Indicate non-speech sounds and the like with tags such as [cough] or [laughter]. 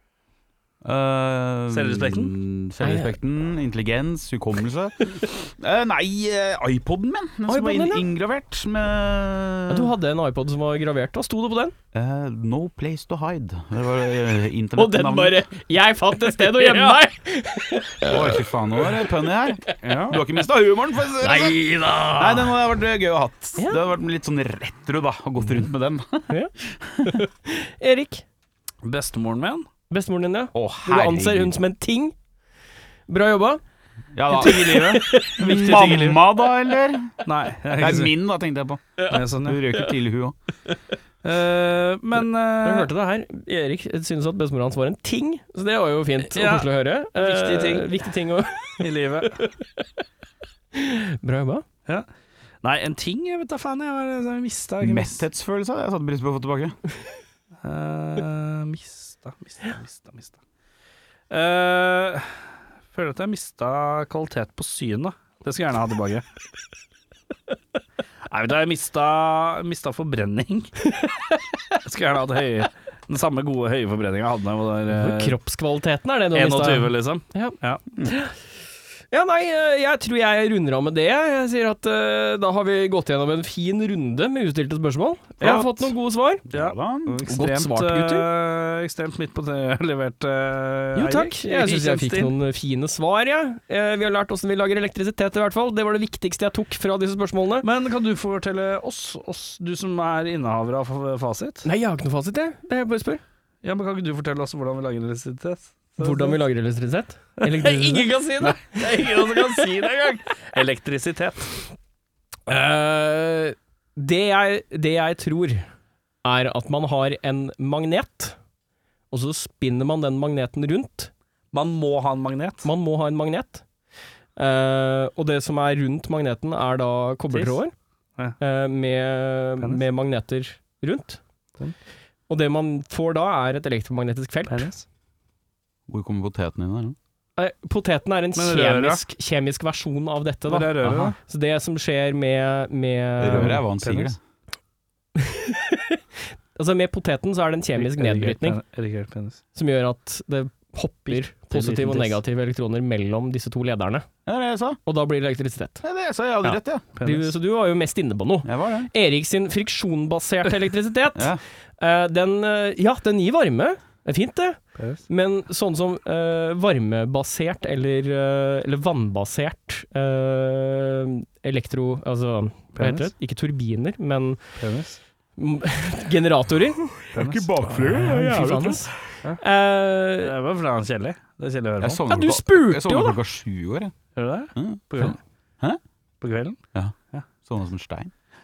Eh, Selvrespekten? Selvrespekten, intelligens, [laughs] hukommelse. Eh, nei, eh, iPoden min. Den som var iPoden din, in ja. inngravert med Ja, Du hadde en iPod som var gravert. Hva sto det på den? Eh, No place to hide. Det var eh, internettnavnet. Og den bare 'Jeg fant et sted å gjemme meg'! Å, fy faen, nå er det punny her. Du har ikke mista humoren, for å si det sånn. Nei, den hadde vært eh, gøy å ha. Det Ja. hadde vært litt sånn retro, da, å gått rundt med den. Erik, Bestemoren min? bestemoren din, ja. Å, Du anser hun som en ting. Bra jobba. Ja, da. Ting i livet. Mamma, da, eller? Nei. Jeg Nei, er ikke min, da, tenkte jeg på. Nei, sånn, Du ja. røker til hun òg. Eh, men Dere eh, hørte det her. Erik syntes at bestemor hans var en ting, så det var jo fint og Ja. koselig å høre. Viktig ting. Eh, viktig ting [laughs] å i livet Bra jobba. Nei, en ting? Jeg vet da faen. Jeg, var- jeg mista ikke mest. Metthetsfølelse hadde jeg satt pris på å få tilbake. Eh, mista, mista, mista. mista. Eh, føler at jeg mista kvalitet på synet. Det skulle jeg gjerne ha tilbake. Nei, vet du, jeg mista, mista forbrenning. Jeg skulle gjerne hatt høye, den samme gode høye forbrenninga jeg hadde da jeg var der, Kroppskvaliteten er det du eh, har mistet. 21, liksom. Ja, nei, eh, jeg tror jeg runder av med det. Jeg sier at eh, da har vi gått gjennom en fin runde med utstilte spørsmål. Vi har Ja. fått noen gode svar. Ja. da. Godt svart, gutter. eh, ekstremt midt på det levert, eh, Jo, Eirik. takk. Jeg syns jeg fikk Kjenstin. noen eh, fine svar, jeg. Eh, Vi har lært åssen vi lager elektrisitet, i hvert fall. Det var det viktigste jeg tok fra disse spørsmålene. Men kan du fortelle oss, oss du som er innehaver av f- fasit Nei, jeg har ikke noe fasit, jeg. Det er bare å spørre. Ja, men Kan ikke du fortelle oss hvordan vi lager elektrisitet? [laughs] Hvordan vi lager elektrisitet? Elektrisitet? Ingen kan si det! Det er ingen som kan si det engang! Elektrisitet. Eh, det, jeg, det jeg tror, er at man har en magnet, og så spinner man den magneten rundt. Man må ha en magnet. Man må ha en magnet. Eh, og det som er rundt magneten, er da kobbertråder Ja. eh, med, Penis. med magneter rundt. Sånn. Og det man får da, er et elektromagnetisk felt. Hvor kommer poteten inn her? da? Eh, Poteten er en Men røret? kjemisk, kjemisk versjon av dette. Hvor Da. er røret, Aha. da? Så det som skjer med, Røret med, er hva han sier, det. Penis. altså med poteten, så er det en kjemisk nedbrytning. Erigert penis. som gjør at det hopper positive og negative elektroner mellom disse to lederne. Ja, det er det jeg sa. Og da blir det elektrisitet. Det er det jeg sa. Jeg hadde Ja. rett, ja. Du, penis. så du var jo mest inne på noe. Jeg var det. Erik sin friksjonbaserte [laughs] elektrisitet, Ja. eh, den, eh, ja, den gir varme. Det er fint, det. Penis. Men sånn som eh, varmebasert eller, eh, eller vannbasert eh, elektro... Altså, hva heter Penis. det? Ikke turbiner, men penis. generatorer. penis. Fy faen, ass. Eh, Det var fordi han er kjedelig. Det er kjedelig å høre Jeg på. sovna Ja, du klokka- spurte jeg sovna jo, da. klokka sju i år, jeg. Gjør du det? Ja. På kvelden? Hæ? På kvelden? Sovna som en stein.